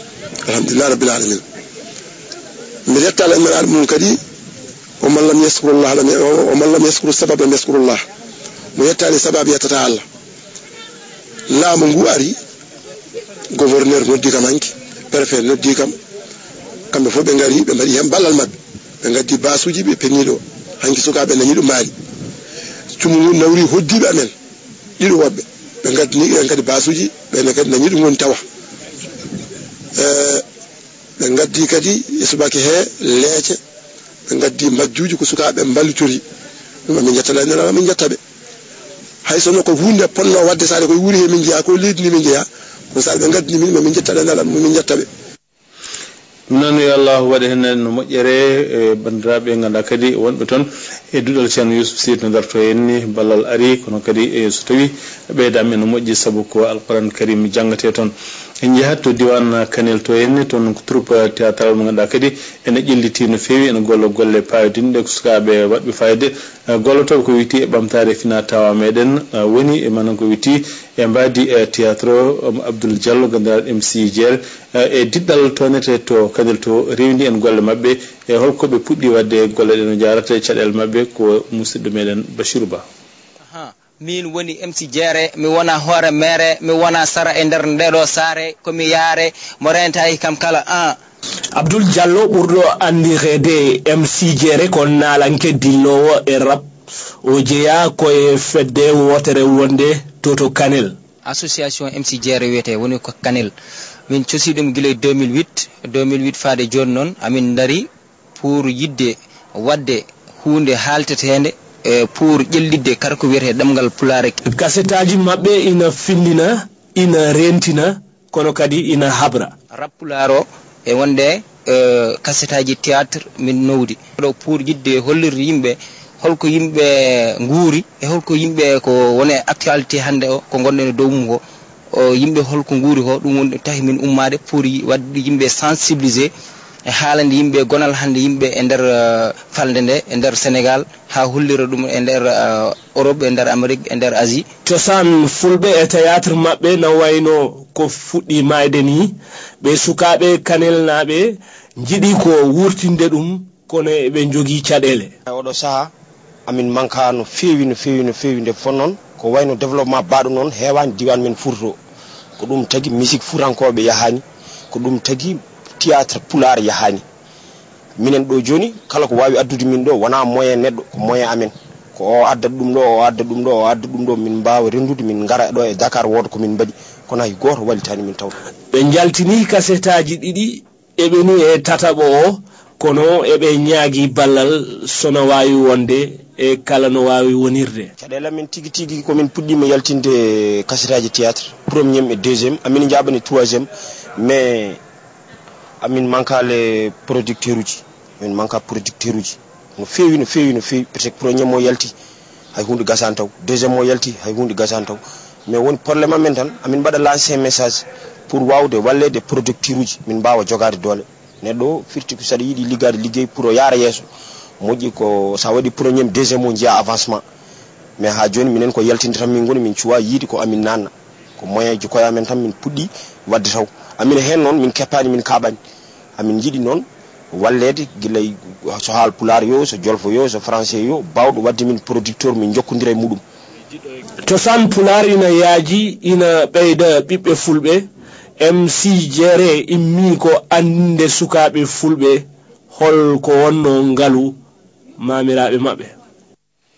Alhamdulillah rabbil alamin. Mbiɗa yetta men emiraɗo mum kadi oman lam yaskurullah oman lam yaskuru sabab lam yaskurullah mo yettani sabab yettata allah. Laamu ngu ari gouverneur noddi kam hanki préfet noddi kam kamɓe fof ɓe gari ɓe mbaɗi hen ballal mabɓe ɓe gaddi basuji ɓe penniɗo hanki sukaɓe nañi ɗum maari. Cumu ngu nawri hoddiɓe amen ɗiɗo woɓɓe ɓe gaddini ɓen kadi basuji ɓene kadi nañi ɗum woni tawa ɓe gaddi kadi e he leece. Ɓe gaddi majjuji ko sukaɓe mballitori. Ɗum min jettala nela min jettaɓe hay sono ko hunde ponno wadde sade koye wuuri he min jeeya ko leydi ndi min jeeya ko sade ɓe gaddini min mamin jettaɗe nela min jettaɓe noon yo allahu waɗa hen no moƴƴere e bandiraɓe e ganduɗa kadi wonɓe toon. E duɗal ceerno yusuf sid no darto henni ballal ari kono kadi e so tawi ɓeydami no moƴƴi saabu ko alquran karim jangate toon. En jeehat to diwan kanel to henne toon ko troupe théâtral mo ganduɗa kadi ene ƴelliti no fewi ene golla golle pawdinɗe ko sukaɓe waɗɓe fayde gollotoɓe ko witi e ɓamtare fina tawa meɗen woni e manan ko witi e mbadi e théâtre o abdoul diallo ganduɗa mc diel e diɗɗal tonete to kanel to rewni en golle maɓɓe e holkoɓe puɗɗi wadde golle ɗe no jarata e caɗele mabɓe ko musidɗo meɗen bachirou ba. Min woni mc jeere mi wona hoore mere mi wona sara e nder ndeɗo saare komi yaare mo rentayi kam kala an abdoul diallo ɓurɗo andirede mc jeere ko nalanke dillowo e rap o jeeya koye fedde wotere wonde toto kanel. Association mc jeere wiyete woni ko kanel. Min cosi ɗum guila 2008 2008 faade joni noon amin daari pour yidde wadde hunde haltetede e pour ƴellidde kala ko wiyete ɗemgal pulare kasetaji mabɓe ina findina ina rentina kono kadi ina habra. Rappularo e wonde e kasetaji théâtre min nowdi. Ɗo pour yidde hollirde yimɓe holko yimɓe nguuri e holko yimɓe ko woni actualité hannde o ko gonɗen e dow mum ko yimɓe holko nguuri ko ɗum woni tahi min ummade pour wadde yimɓe sensibilisé e haalande yimɓe gonal hannde yimɓe e nder uh, falde nde e nder sénégal ha hollira ɗum e nder uh, europe e nder amérique e nder asie. Cosan fulɓe e théâtre maɓɓe no wayno ko fuɗɗi mayde ni ɓe sukaɓe kanel naɓe jiɗi ko wurtinde ɗum kono eɓe jogii caɗele oɗo sahaa amin manka no fewi no fewi no fewi nde fon noon ko wayno développement baɗo noon hewani diwan men furto. Ko ɗum tagui musique furankoɓe yahani ko ɗum tagui théâtre pular yahani. Minen ɗo joni kala ko wawi addude min ɗo wona moyen neɗɗo ko moyen amen. Ko o addat ɗum ɗo o adda ɗum ɗo o adda ɗum ɗo min mbawa rendude min gara ɗo e dakar wooda komin mbaɗi. Kono hay goto walitani min taw ɓe jaltini kasetaji ɗiɗi eɓeni e tataɓo o kono eɓe ñaagui ballal sono wawi wonde e kala no wawi wonirde. Caɗele amen tigui tigui komin puɗɗima yaltinde kasetaji théâtre. Premier e deuxiéme amin jaɓani troisiéme mais amin manka le producteur uji. Min manqua producteur uji. No fewi no fewi no fewi. Peut être premier mo yalti hay hunde gasani taw. Deuxiéme mo yalti hay hunde gasani taw. Mais woni probléme amen tan amin mbaɗa lancé message pour wawde wallede producteur uji. Min mbawa jogade doole. Neɗɗo firti ko saɗa yiiɗi liggade ligguey pour o yaara yeeso moƴƴi ko sa waɗi premier deuxiéme o jiya avancement. Mais ha joni minen ko yaltinde tan min goni min cuwa yiide ko amin nanna ko moyen ji koyamen tan min puɗɗi wadde taw. Amin hen noon min keppani min kaɓani. Amin jiiɗi noon wallede guilay so haal pulaar yo so jolfo yo so français yo bawɗo wadde min producteur min jokkodira e muɗum. To san pular ina yaaji ina ɓeyda ɓiɓɓe fulɓe. Mc jeere immi ko andinde sukaɓe fulɓe. Holko wonno ngaalu mamiraɓe mabɓe